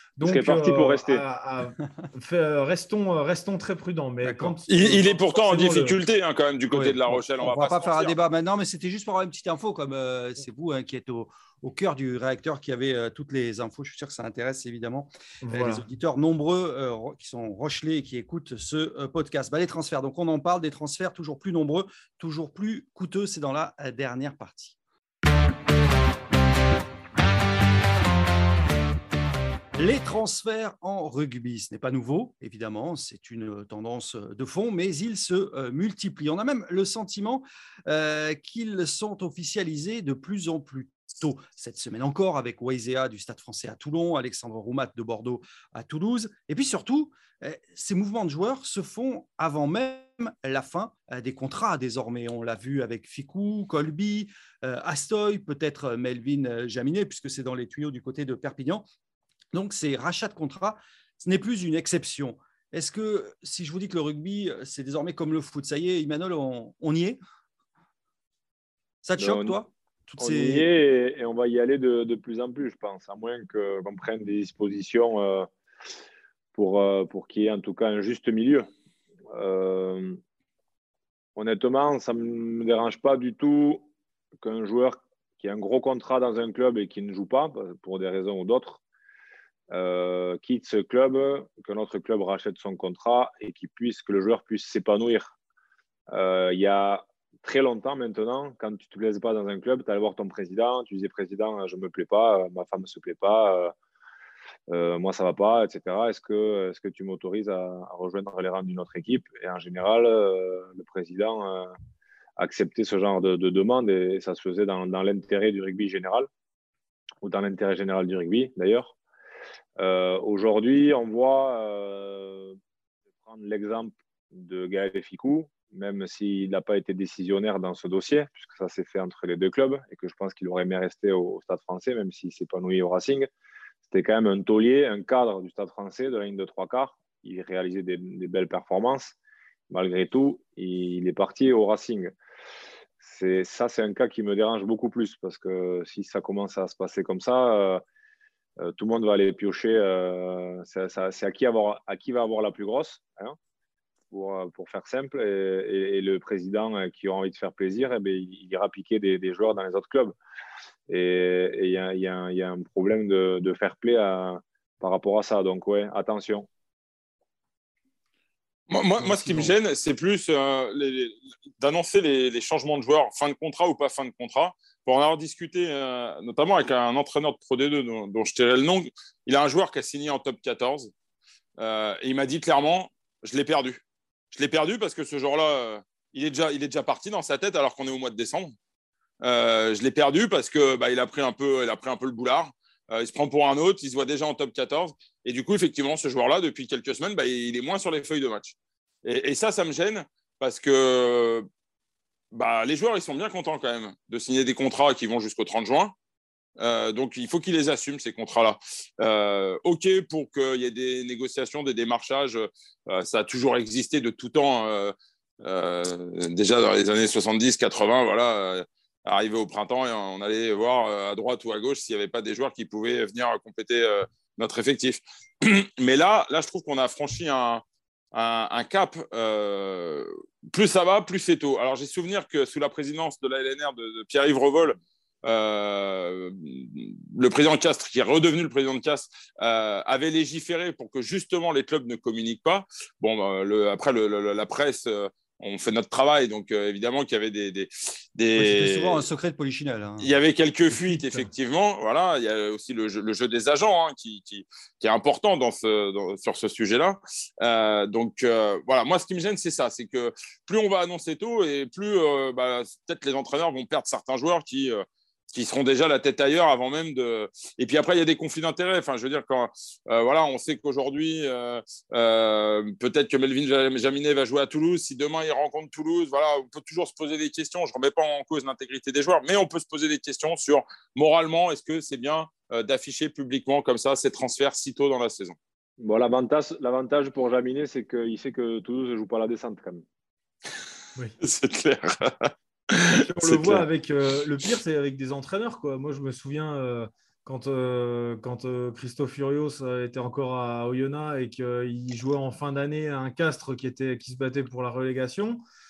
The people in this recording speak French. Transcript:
Donc, est parti pour rester. restons, restons très prudents. Mais quand, il, est pourtant en difficulté hein, quand même du côté de La Rochelle. On ne va, pas, faire un débat maintenant, mais c'était juste pour avoir une petite info, comme euh, c'est vous hein, qui êtes au, au, cœur du réacteur qui avait euh, toutes les infos. Je suis sûr que ça intéresse évidemment euh, les auditeurs nombreux qui sont Rochelais et qui écoutent ce podcast. Bah, les transferts, donc on en parle des transferts toujours plus nombreux, toujours plus coûteux. C'est dans la dernière partie. Les transferts en rugby, ce n'est pas nouveau, évidemment, c'est une tendance de fond, mais ils se euh, multiplient. On a même le sentiment euh, qu'ils sont officialisés de plus en plus tôt cette semaine encore avec Waisea du Stade français à Toulon, Alexandre Roumat de Bordeaux à Toulouse. Et puis surtout, euh, ces mouvements de joueurs se font avant même la fin des contrats désormais. On l'a vu avec Ficou, Colby, Astoy, peut-être Melvin Jaminet, puisque c'est dans les tuyaux du côté de Perpignan. Donc ces rachats de contrats, ce n'est plus une exception. Est-ce que si je vous dis que le rugby, c'est désormais comme le foot, ça y est, Emmanuel, on, y est? Ça te choque, toi? On y est et, on va y aller de, plus en plus, je pense, à moins qu'on prenne des dispositions euh, pour, euh, pour qu'il y ait en tout cas un juste milieu. Euh, honnêtement, ça ne me dérange pas du tout qu'un joueur qui a un gros contrat dans un club et qui ne joue pas, pour des raisons ou d'autres, euh, quitte ce club, que notre club rachète son contrat et qui puisse, que le joueur puisse s'épanouir. Euh, il y a très longtemps maintenant, quand tu ne te plaises pas dans un club, tu allais voir ton président, tu disais président, je ne me plais pas, ma femme ne se plaît pas, euh, moi ça ne va pas, etc. Est-ce que, est que tu m'autorises à, rejoindre les rangs d'une autre équipe? Et en général, le président acceptait ce genre de, demande et ça se faisait dans l'intérêt du rugby général ou dans l'intérêt général du rugby d'ailleurs. Euh, aujourd'hui, on voit, euh, prendre l'exemple de Gaël Ficou, même s'il n'a pas été décisionnaire dans ce dossier, puisque ça s'est fait entre les deux clubs et que je pense qu'il aurait aimé rester au, Stade français, même s'il s'est épanoui au Racing. C'était quand même un taulier, un cadre du Stade français de la ligne de trois quarts. Il réalisait des, belles performances. Malgré tout, il est parti au Racing. Ça, c'est un cas qui me dérange beaucoup plus parce que si ça commence à se passer comme ça, euh, euh, tout le monde va aller piocher. Euh, c'est à qui, à qui va avoir la plus grosse, hein, pour, euh, pour, faire simple. Et, le président qui a envie de faire plaisir, eh bien, il ira piquer des, joueurs dans les autres clubs. Et il y, a un problème de, de fair play par rapport à ça. Donc, ouais, attention. Moi, moi, ce qui me gêne, c'est plus d'annoncer les, changements de joueurs, fin de contrat ou pas fin de contrat. Pour en avoir discuté euh, notamment avec un entraîneur de Pro D2 dont, je tirais le nom, il a un joueur qui a signé en top 14 euh, et il m'a dit clairement je l'ai perdu. Je l'ai perdu parce que ce jour-là, euh, il, est déjà, il est déjà parti dans sa tête alors qu'on est au mois de décembre. je l'ai perdu parce que bah, il, a pris un peu, il a pris un peu le boulard. il se prend pour un autre, il se voit déjà en top 14. Et du coup, effectivement, ce joueur-là, depuis quelques semaines, bah, il est moins sur les feuilles de match. Et, ça, ça me gêne parce que bah, les joueurs, ils sont bien contents quand même de signer des contrats qui vont jusqu'au 30 juin. Euh, donc, il faut qu'ils les assument, ces contrats-là. Euh, OK pour qu'il y ait des négociations, des démarchages. Euh, ça a toujours existé de tout temps. déjà dans les années 70, 80, voilà, arrivé au printemps, et on allait voir à droite ou à gauche s'il n'y avait pas des joueurs qui pouvaient venir compléter notre effectif. Mais là, là, je trouve qu'on a franchi un, un, cap. Euh, plus ça va, plus c'est tôt. Alors j'ai souvenir que sous la présidence de la LNR de, Pierre-Yves Revol, euh, le président Castres, qui est redevenu le président de Castres, euh, avait légiféré pour que justement les clubs ne communiquent pas. Bon, le, après, la presse on fait notre travail, donc euh, évidemment qu'il y avait des. des, des... souvent un secret de polichinelle. Hein. Il y avait quelques fuites, effectivement. Voilà, il y a aussi le jeu, le jeu des agents hein, qui, qui, qui, est important dans ce, sur ce sujet-là. Euh, donc euh, voilà, moi ce qui me gêne, c'est ça c'est que plus on va annoncer tôt et plus bah, peut-être les entraîneurs vont perdre certains joueurs qui qui seront déjà la tête ailleurs avant même de. Et puis après, il y a des conflits d'intérêts. Enfin, je veux dire, quand euh, voilà, on sait qu'aujourd'hui, euh, euh, peut-être que Melvin Jaminet va jouer à Toulouse. Si demain il rencontre Toulouse, voilà, on peut toujours se poser des questions. Je ne remets pas en cause l'intégrité des joueurs, mais on peut se poser des questions sur moralement, est-ce que c'est bien d'afficher publiquement comme ça ces transferts si tôt dans la saison? Bon, l'avantage, l'avantage pour Jaminet, c'est qu'il sait que Toulouse ne joue pas la descente quand même. Oui, c'est clair. on le voit avec euh, le pire, c'est avec des entraîneurs. Quoi. Moi, je me souviens euh, quand, euh, quand Christophe Furios était encore à Oyonnax et qu'il jouait en fin d'année à un Castre qui, était, qui se battait pour la relégation.